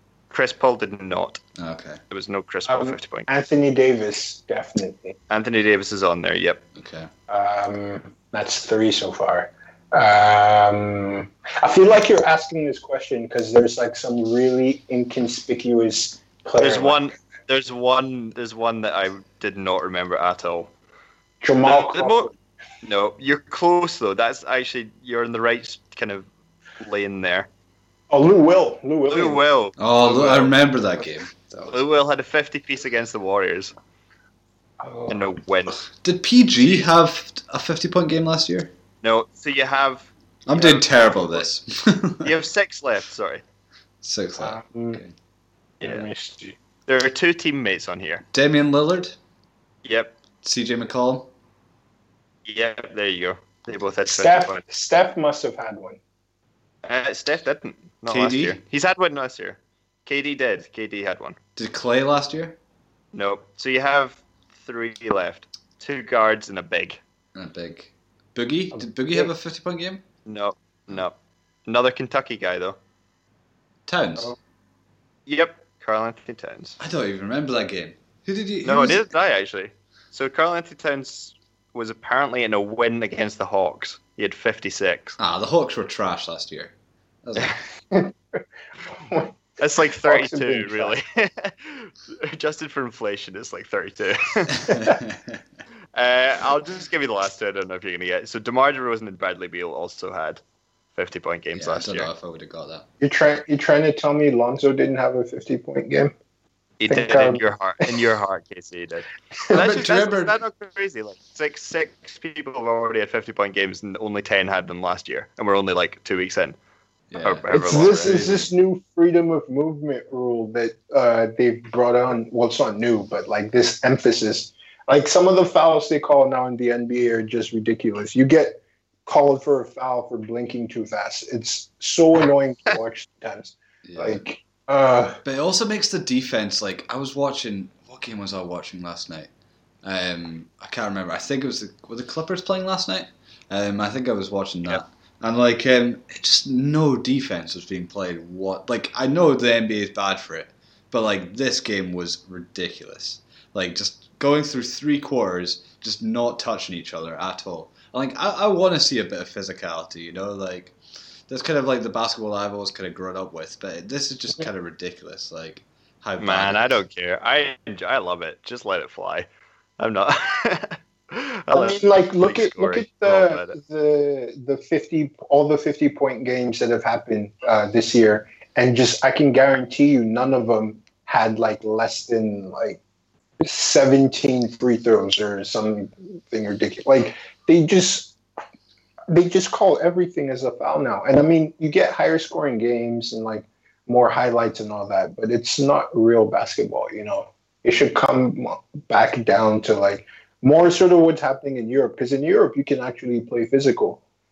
Chris Paul did not. Okay. There was no Chris Paul Um, 50 point. Anthony Davis, definitely. Anthony Davis is on there. Yep. Okay. Um, that's three so far. Um, I feel like you're asking this question because there's like some really inconspicuous player. There's one. There's one. There's one that I did not remember at all. Jamal The- the Crawford. No, you're close though. That's actually you're in the right kind of lane there. oh, Lou Will. Lou Williams. Lou Will. Oh, Lou I remember that game. That was- Lou Will had a 50 piece against the Warriors Oh. in a win. Did PG have a fifty-point game last year? No, so you have I'm Yeah. doing terrible at this. you have six left. Sorry. Six. left. Um, Okay. let me see. There are two teammates on here. Damian Lillard, Yep. CJ McCollum. Yep. There you go. They both had 50 Steph, points. Steph must have had one. Uh, Steph didn't. Not last year. He's had one last year. KD did. KD had one. Did Clay last year? Nope. So you have three left. Two guards and a big. And A big. Boogie. Did Boogie have a fifty-point game? No. No. Another Kentucky guy though. Towns. Oh. Yep. Karl Anthony Towns. I don't even remember that game. Who did you? who No, was- neither did I actually. So Karl Anthony Towns was apparently in a win against the Hawks. He had 56. Ah, the Hawks were trash last year. That was like- It's like 32, really. Adjusted for inflation, it's like 32. uh, I'll just give you the last two. I don't know if you're going to get. it. So DeMar DeRozan and Bradley Beal also had 50 point games yeah, I last don't year. know if I would have got that. You're trying you're trying to tell me Lonzo didn't have a 50 point game? He think, did in um, your heart, in your heart, KC. He did. But That's, do just, that's, remember- that's not crazy. Like, it's like six people have already had 50 point games, and only 10 had them last year, and we're only like two weeks in. Yeah. It's this is this new freedom of movement rule that uh, they've brought on. Well, it's not new, but like this emphasis. Like some of the fouls they call now in the NBA are just ridiculous. You get called for a foul for blinking too fast. It's so annoying to watch sometimes. Yeah. Like, uh, But it also makes the defense like I was watching. What game was I watching last night? Um, I can't remember. I think it was the were the Clippers playing last night. Um, I think I was watching that, and like um, it just no defense was being played. What like I know the NBA is bad for it, but like this game was ridiculous. Like just going through three quarters, just not touching each other at all. Like I, I want to see a bit of physicality, you know, like that's kind of like the basketball I've always kind of grown up with. But this is just kind of ridiculous. Like how Man, I don't care. I enjoy, I love it. Just let it fly. I'm not. I I mean, like look big at look at story. All the the the fifty all the fifty point games that have happened uh, this year, and just I can guarantee you, none of them had like less than like seventeen free throws or something ridiculous. Like they just they just call everything as a foul now, and I mean you get higher scoring games and like more highlights and all that, but it's not real basketball. You know, it should come back down to like more sort of what's happening in Europe because in Europe you can actually play physical,